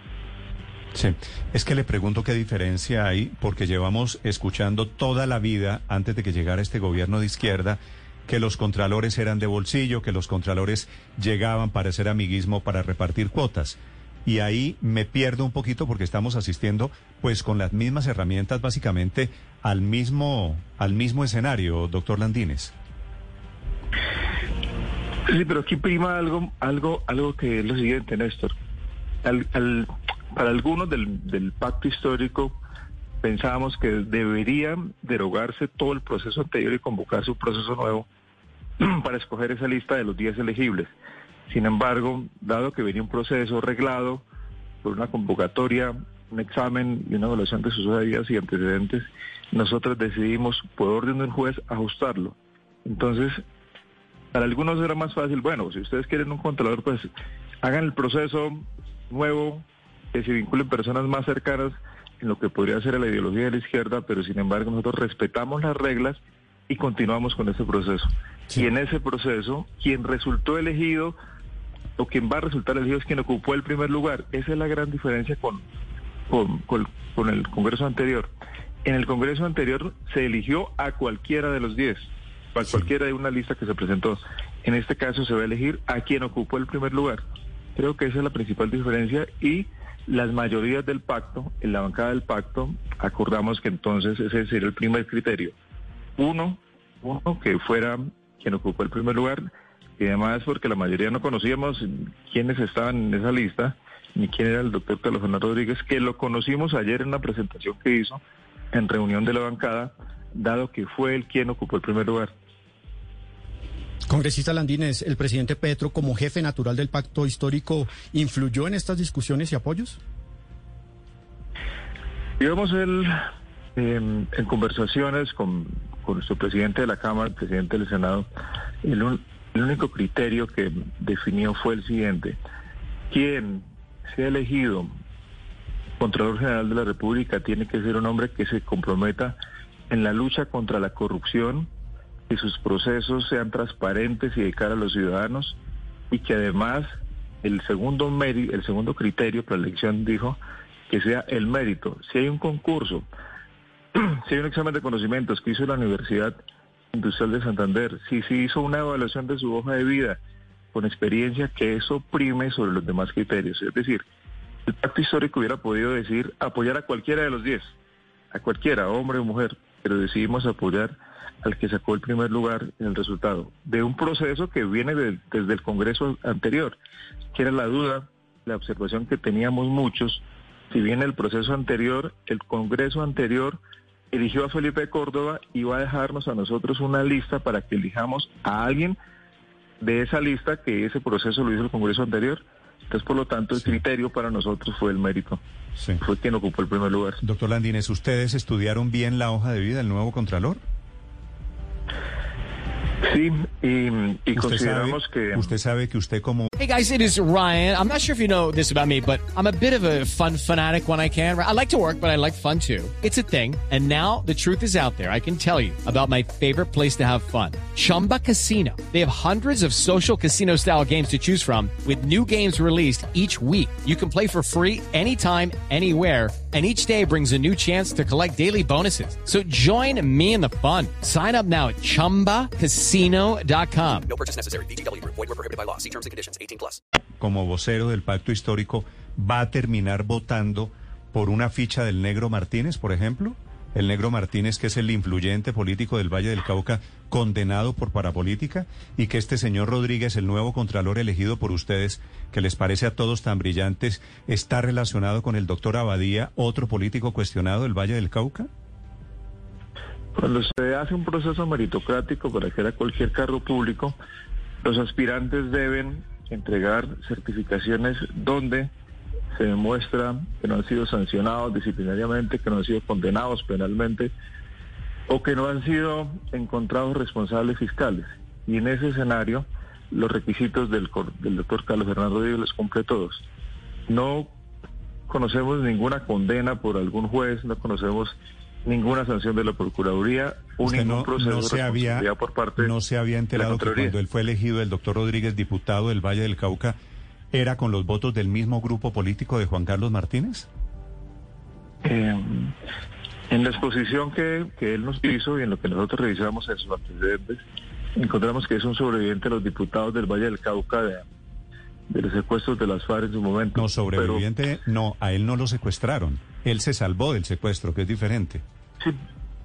Sí, es que le pregunto qué diferencia hay, porque llevamos escuchando toda la vida, antes de que llegara este gobierno de izquierda, que los contralores eran de bolsillo, que los contralores llegaban para hacer amiguismo, para repartir cuotas. Y ahí me pierdo un poquito porque estamos asistiendo, pues con las mismas herramientas, básicamente al mismo, al mismo escenario, doctor Landines. Sí, pero aquí prima algo, algo, algo que es lo siguiente, Néstor. Al, al, para algunos del, pacto histórico pensábamos que debería derogarse todo el proceso anterior y convocarse un proceso nuevo para escoger esa lista de los 10 elegibles. Sin embargo, dado que venía un proceso reglado por una convocatoria, un examen y una evaluación de sus vidas y antecedentes, nosotros decidimos, por orden del juez, ajustarlo. Entonces, para algunos era más fácil, bueno, si ustedes quieren un controlador, pues hagan el proceso nuevo, que se vinculen personas más cercanas en lo que podría ser la ideología de la izquierda, pero sin embargo nosotros respetamos las reglas y continuamos con ese proceso. Y en ese proceso, quien resultó elegido o quien va a resultar elegido es quien ocupó el primer lugar. Esa es la gran diferencia con, con, con, el Congreso anterior. En el Congreso anterior se eligió a cualquiera de los 10, a cualquiera de una lista que se presentó. En este caso se va a elegir a quien ocupó el primer lugar. Creo que esa es la principal diferencia y las mayorías del pacto, en la bancada del pacto, acordamos que entonces ese sería el primer criterio. Uno, uno que fuera quien ocupó el primer lugar, y además porque la mayoría no conocíamos quiénes estaban en esa lista, ni quién era el doctor Carlos Fernando Rodríguez, que lo conocimos ayer en una presentación que hizo en reunión de la bancada, dado que fue él quien ocupó el primer lugar. Congresista Landines, ¿el presidente Petro, como jefe natural del pacto histórico, influyó en estas discusiones y apoyos? Digamos, él em, en conversaciones con, con nuestro presidente de la Cámara, el presidente del Senado, el, el único criterio que definió fue el siguiente. Quien sea elegido Contralor General de la República tiene que ser un hombre que se comprometa en la lucha contra la corrupción, que sus procesos sean transparentes y de cara a los ciudadanos y que además el segundo el segundo criterio para la elección dijo que sea el mérito. Si hay un concurso, si hay un examen de conocimientos que hizo la Universidad Industrial de Santander, si se hizo una evaluación de su hoja de vida con experiencia, que eso prime sobre los demás criterios. Es decir, el pacto histórico hubiera podido decir apoyar a cualquiera de los diez, a cualquiera, hombre o mujer, pero decidimos apoyar al que sacó el primer lugar en el resultado de un proceso que viene desde el Congreso anterior, que era la duda, la observación que teníamos muchos, si bien el proceso anterior, el Congreso anterior eligió a Felipe Córdoba y va a dejarnos a nosotros una lista para que elijamos a alguien de esa lista que ese proceso lo hizo el Congreso anterior. Entonces, por lo tanto, el criterio para nosotros fue el mérito. Fue quien ocupó el primer lugar. Doctor Landines, ¿ustedes estudiaron bien la hoja de vida del nuevo Contralor? Sí, y, y consideramos sabe, que... Usted sabe que usted como... Hey guys, it is Ryan. I'm not sure if you know this about me, but I'm a bit of a fun fanatic when I can. I like to work, but I like fun too. It's a thing. And now the truth is out there. I can tell you about my favorite place to have fun. Chumba Casino. They have hundreds of social casino style games to choose from with new games released each week. You can play for free anytime, anywhere and each day brings a new chance to collect daily bonuses. So join me in the fun. Sign up now at ChumbaCasino.com. No purchase necessary. BGW. Void were prohibited by law. See terms and conditions. 18 plus. Como vocero del pacto histórico, ¿va a terminar votando por una ficha del Negro Martínez, por ejemplo? El negro Martínez, que es el influyente político del Valle del Cauca, condenado por parapolítica, y que este señor Rodríguez, el nuevo contralor elegido por ustedes, que les parece a todos tan brillantes, está relacionado con el doctor Abadía, otro político cuestionado del Valle del Cauca? Cuando se hace un proceso meritocrático para que a cualquier cargo público, los aspirantes deben entregar certificaciones donde se demuestra que no han sido sancionados disciplinariamente, que no han sido condenados penalmente o que no han sido encontrados responsables fiscales. Y en ese escenario, los requisitos del, del doctor Carlos Fernando Rodríguez los cumple todos. No conocemos ninguna condena por algún juez, no conocemos ninguna sanción de la Procuraduría, un ningún proceso se había, por parte No se había enterado que cuando él fue elegido el doctor Rodríguez, diputado del Valle del Cauca, era con los votos del mismo grupo político de Juan Carlos Martínez? Eh, en la exposición que, él nos hizo y en lo que nosotros revisamos en sus antecedentes, encontramos que es un sobreviviente de los diputados del Valle del Cauca de, los secuestros de las FARC en su momento. No, sobreviviente, no, a él no lo secuestraron. Él se salvó del secuestro, que es diferente. Sí,